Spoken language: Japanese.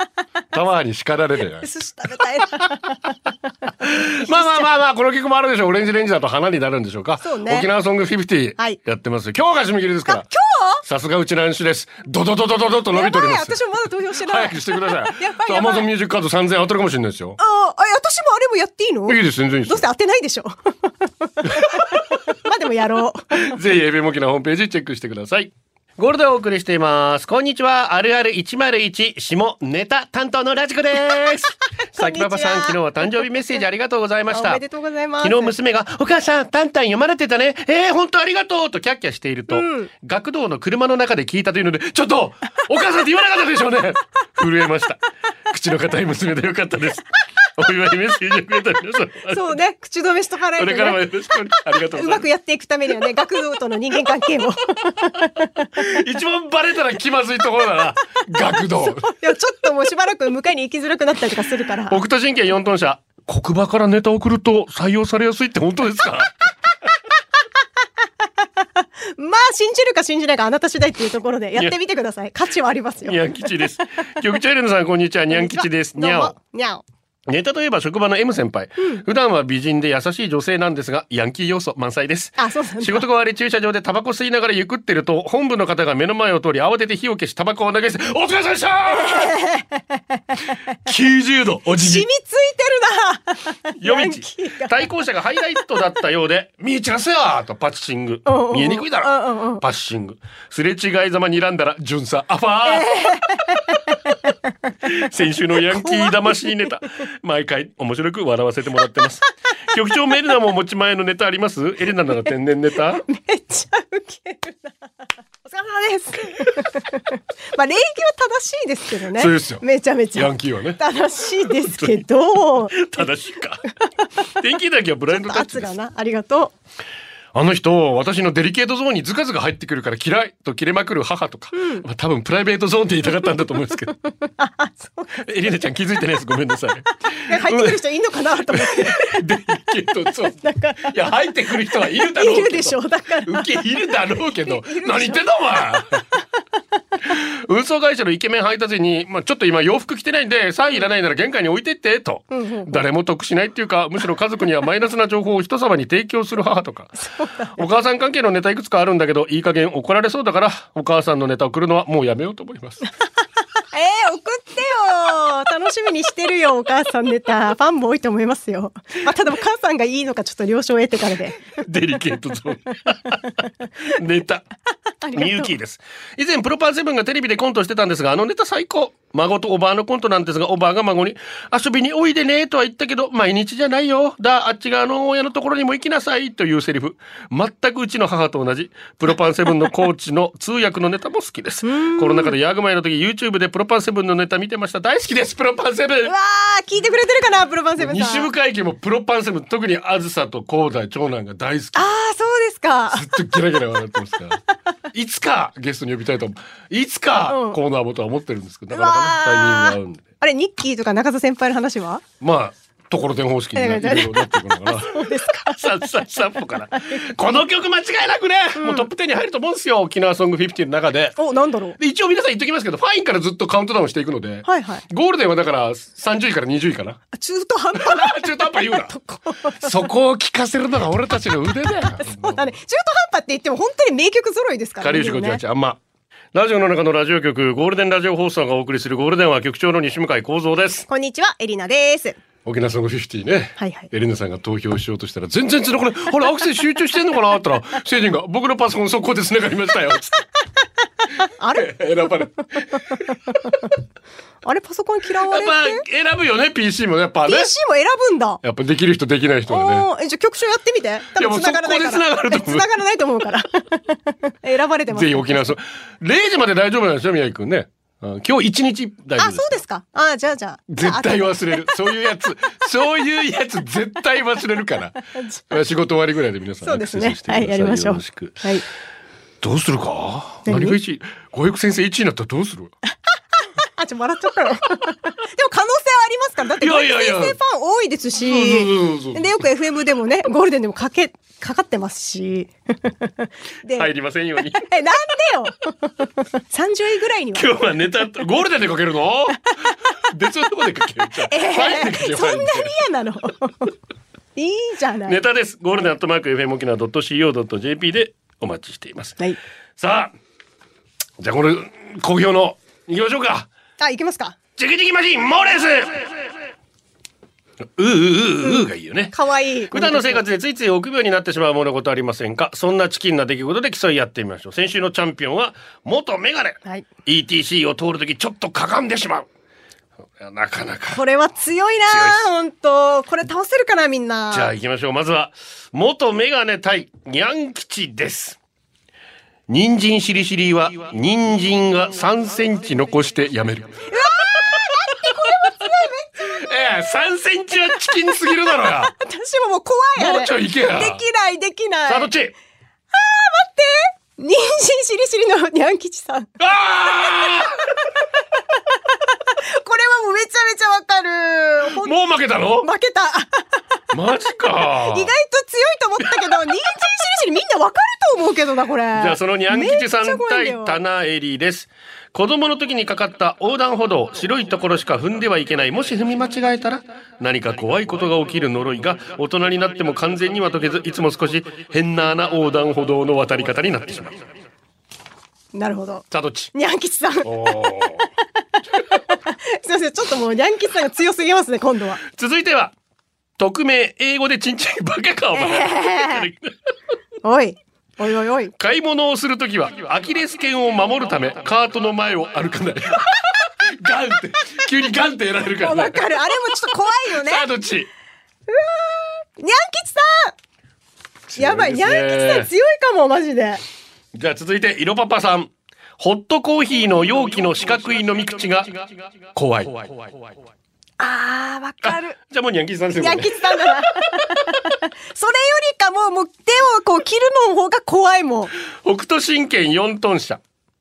タワーに叱られる寿司食 べたいな。まあまあまあまあこの曲もあるでしょうオレンジレンジだと花になるんでしょうかそうね沖縄ソング50はいやってますよ、今日が締め切りですから今日さすがうちの安首ですドドドドドドと伸びておりやばいます私もまだ投票してない。早くしてくださいやばいやばいアマゾンミュージックカード3000円当たるかもしれないですよああ、あ私もあれもやっていいのいいです全然いいですどうせ当てないでしょ。 まあでもやろう。 ぜひエビモキのホームページチェックしてください。ゴールドをお送りしています。こんにちは。あるある101下ネタ担当のラジ コです。さきパパさん、昨日は誕生日メッセージありがとうご ざいました。おめでとうございます。昨日娘が「お母さんタンタン読まれてたねえー、本当ありがとう」とキャッキャしていると、うん学童の車の中で聞いたというので「ちょっとお母さんって言わなかったでしょうね」 震えました口の硬い娘でよかったですお祝いメッセージをくれた皆 さんそうね、口止めしとかないことれからもね。よろしくお願いありがとううござまいくまやっていくためには ね、学童との人間関係も。い す 一番バレたら気まずいところだな学童や、ちょっともうしばらく迎えに行きづらくなったりとかす るから。北斗神拳4トン車黒板からネタ送ると採用されやすいって本当ですか まあ、信じるか信じないかあなた次第っていうところでやってみてください。価値はありますよ。ニャン吉です局長エレナさんこんにちはニャン吉ですどうニャオも。にゃお。ネタといえば職場の M 先輩、普段は美人で優しい女性なんですがヤンキー要素満載ですあ、そうなんだ仕事が終わり駐車場でタバコ吸いながらゆくってると本部の方が目の前を通り慌てて火を消しタバコを投げ捨てお疲れ様でした 90度お染じみついてるな夜道ヤンキーが対向車がハイライトだったようで 「見え散らせよ!」とパッシングうんうんうん見えにくいだうんうんうろんパッシングすれ違いざまにらんだら巡査アファ ー先週のヤンキー魂ネタ毎回面白く笑わせてもらって ます局長メルナも持ち前のネタありますエレナなら天然ネタめっちゃウケるな。お疲れ 様です。まあ礼儀は正しいですけどね。そうですよめちゃめちゃ。ヤンキーはね正しいですけど。正しい か天気だけはブラインドタッチ圧ですがな。ありがとあの人、私のデリケートゾーンにズカズカ入ってくるから嫌いと切れまくる母とか、まあ、多分プライベートゾーンって言いたかったんだと思うん ですけど。エリナちゃん気づいてないです。ごめんなさい。う。ね入ってくる人いんのかなと思って。デリケートゾーン。いや、入ってくる人はいるだろうけど。いるでしょうだから受けいるだろうけどいるでし。ょ何言ってんだお前運送会社のイケメン配達員に、まあ、ちょっと今洋服着てないんで、サインいらないなら玄関に置いてって、と。誰も得しないっていうか、むしろ家族にはマイナスな情報を人様に提供する母とか。お母さん関係のネタいくつかあるんだけど、いい加減怒られそうだから、お母さんのネタ送るのはもうやめようと思います。えー、送ってよ楽しみにしてるよお母さんネタファンも多いと思いますよ、まあ、ただお母さんがいいのかちょっと了承を得てからで デリケートゾーン。 ネタ。みゆきです。以前、プロパンセブンがテレビでコントしてたんですが、あのネタ最高。孫とおばあのコントなんですが、おばあが孫に、遊びにおいでね、とは言ったけど、毎日じゃないよ。だ、あっち側の親のところにも行きなさい、というセリフ。全くうちの母と同じ、プロパンセブンのコーチの通訳のネタも好きです。コロナ禍でヤーグマイの時、YouTube でプロパンセブンのネタ見てました。大好きです、プロパンセブン うわ。ー聞いてくれてるかなプロパンセブンさん西部会議もプロパンセブン、特にあずさと高大長男が大好き。ああそうですかずっとギラギラ笑ってますから。いつかゲストに呼びたいと思う。いつうかんコーナーもとは思ってるんですけど、うなかなかねタわイミングが合うんでー。あれニッキーとか中田先輩の話はまあ、ところてん方式にねいろいろなってくるのかな。さっさっさっぽから。この曲間違いなくね、もうトップ10に入ると思うんですよ。沖縄ソング50の中で。 おなんだろうで一応皆さん言っときますけど、ファインからずっとカウントダウンしていくので、はいはいゴールデンはだから30位から20位かな。あ 中途半端な中途半端言うな。 そこを聞かせるのが俺たちの腕だよ。そうだね中途半端って言っても本当に名曲揃いですからかねりゆしでもね58あんまラジオの中のラジオ局ゴールデンラジオ放送がお送りするゴールデンは局長の西向井光三ですこんにちはエリナです沖縄ソング50ね、はいはいエリナさんが投票しようとしたら全然繋がらないあれアクセ集中してんのかなって言ったら 聖人が僕のパソコン速攻で繋がりましたよつあれって選ばれやっぱあれパソコン嫌 われて選ぶよね PC もやっぱね PC も選ぶんだやっぱできる人できない人がねおーえじゃあ局長やってみて多分繋がらないからいやもうそこで繋がると思う繋がらないと思うから 選ばれてますぜひ沖縄ソング0時まで大丈夫なんですよ宮城くんねうん今日一日大丈夫あそうですかあじゃあじゃあ絶対忘れる。そういうやつ、そういうやつ絶対忘れる から。仕事終わりぐらいで皆さんそうアでクすセスねしてくだはさい。いやりましょようろしく。はいどうするか何何が1位五百先生1位になったらどうするあちょ笑っちゃったよ でも可能性はありますからだっていゴやーいルやいデやンファン多いですしそうそうそうそうでよく FM でもねゴールデンでもかけかかってますし で、入りませんように。えなんでよ 30位ぐらいには今日はネタ、ゴールデンでかける の別のとこでかける。じゃあえー入ってくるそんなに嫌なの いいじゃないネタです。ゴールデンアットマーク FM 沖縄 .co.jp でお待ちしています。はいさあ、じゃあこれ、好評の、行きましょうか。あ行きますかジキジキマシン、モーレースうううううがいいよね。可愛い普段の生活でついつい臆病になってしまうものことありませんかそんなチキンな出来事で競い合ってみましょう。先週のチャンピオンは、元メガネ。はい ETC を通るときちょっとかがんでしまう。これはなかなか。これは強いな強いっす本当これ倒せるかなみんなじゃあ行きましょう。まずは、元メガネ対ニャン吉です。人参しりしりは、人参が3センチ残してやめる。うわー待って、これも強い、めっちゃ。ええ、3センチはチキンすぎるだろうが。私ももう怖いあれもうちょい行けや。できないできないさあ、どっち妊娠しりしりのニャン吉さんこれあはもうめちゃめちゃわかるほあん もう負けたの負けたマジか。意外と強いと思った けど妊娠しりしりみんなわかると思うけどなこれじじゃあそのニャン吉さんめっちゃ怖いんだ対よ棚エリです。子供の時にかかった横断歩道、白いところしか踏んではいけない。もし踏み間違えたら、何か怖いことが起きる呪いが、大人になっても完全には解けず、いつも少し変なな横断歩道の渡り方になってしまう。なるほどさあどっちニャン吉さんすいおーませんちょっともうニャン吉さんが強すぎますね今度は続いては、匿名、英語でチンチンバカか、お前。おいおいおいおい買い物をするときはアキレス腱を守るためカートの前を歩かないガンって急にガンってやられるからわねかるあれもちょっと怖いよねさあどっちニャン吉さんやばいニャ強でンす吉ねさん強いかもマジでじゃあ続いていろパパさんホットコーヒーの容器の四角い飲み口が怖いあーわかるじゃあもうニャンキーさんですよニャン吉さん だなそれよりかもうもう手をこう切るの方が怖いもん北斗神拳4トン車